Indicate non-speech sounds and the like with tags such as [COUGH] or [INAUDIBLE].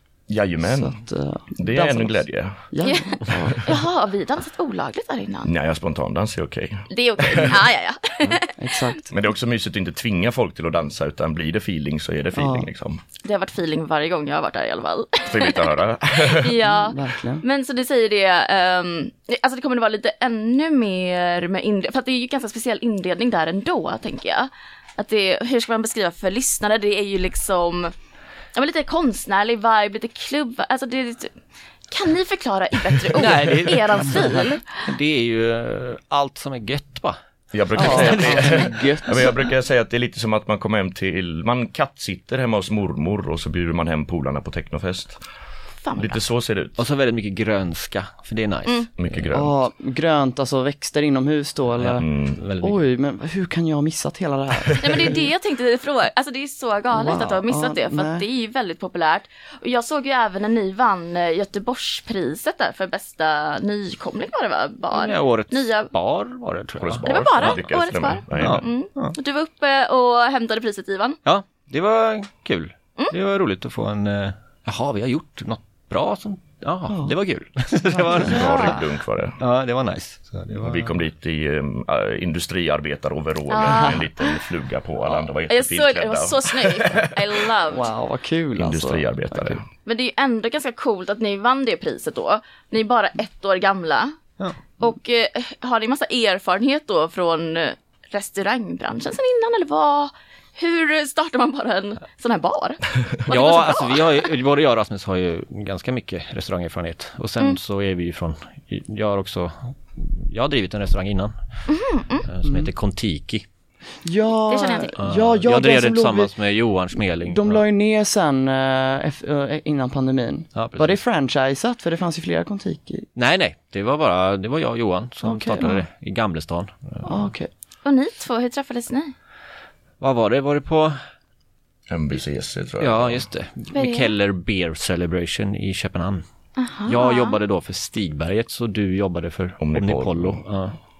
Jajamän, Så att, eh, Mm. det är dansa en dans. glädje. Ja. Jaha, har vi dansat olagligt där innan? Nej, spontandans är okej. Det är okej. Ja, ja, ja. Exakt. Men det är också mysigt att inte tvinga folk till att dansa, utan blir det feeling så är det feeling liksom. Det har varit feeling varje gång jag har varit där i alla [LAUGHS] fall. Trevligt att [LAUGHS] höra. Ja, verkligen. men så du säger det, ehm, alltså det kommer att vara lite ännu mer med inredning, för att det är ju ganska speciell inredning där ändå, tänker jag. Att det, hur ska man beskriva för lyssnare, det är ju liksom, ja men lite konstnärlig vibe, lite klubb, alltså det är lite, kan ni förklara i [LAUGHS] bättre ord, Nej, det- eran stil? Det är ju eh, allt som är gött va? Jag brukar säga att det är Gött. Ja, men jag brukar säga att det är lite som att man kommer hem till, man kattsitter hemma hos mormor och så bjuder man hem polarna på technofest. Fan vad bra. Lite så ser det ut. Och så väldigt mycket grönska, för det är nice. Mycket grönt. Ja, grönt, alltså växter inomhus då eller? mm. Väldigt mycket. Oj, men hur kan jag ha missat hela det [LAUGHS] här? Nej men det är det jag tänkte fråga, alltså det är så galet Wow. att du har missat Ja, det för nej. att det är ju väldigt populärt. Och jag såg ju även när ni vann eh, Göteborgspriset där för bästa nykomling var det va? Bar. Ja, årets Nya... bar var det tror jag. Årets Det var bara årets bar. Ja. Mm. Och Du var uppe och hämtade priset Ivan. Ja, det var kul. Mm. Det var roligt att få en... eh, Jaha, vi har gjort något bra som... Jaha, det var kul. [LAUGHS] det var, Bra ryggdunk var det. ja, det var nice. Så det var... Vi kom dit i um, äh, industriarbetaroverall med en liten fluga på. Alla andra var Ah. Jag jättefint såg det, det var klädda. så snyggt. I loved. Wow, vad kul alltså. Industriarbetare. Men det är ju ändå ganska coolt att ni vann det priset då. Ni är bara ett år gamla. Ja. Och eh, har ni massa erfarenhet då från eh, restaurangbranschen sen innan eller vad? Hur startar man bara en sån här bar? Var det Ja, bara så alltså bra? vi har ju, både jag och Rasmus har ju ganska mycket restaurangerfarenhet. Och Mm. sen så är vi ju från... Jag har också... Jag har drivit en restaurang innan. Mm-hmm, eh, Som heter Kontiki. Ja, Det känner jag till. ja, ja, jag den drev det som låg tillsammans vid- med Johan Smeling. De la ju ner sen eh, eff- eh, innan pandemin. Ja, precis. var det franchisat? För det fanns ju flera Kontiki. Nej, nej. Det var bara... Det var jag och Johan som Okej, startade det i Gamlestan. Ah, okej. Och ni två, hur träffades ni? Vad var det? Var det på... MBCC E, tror jag. Ja, just det. är det? Mikeller Beer Celebration i Köpenhamn. Jag jobbade då för Stigberget så du jobbade för Omnipollo. Omnipollo. Ja.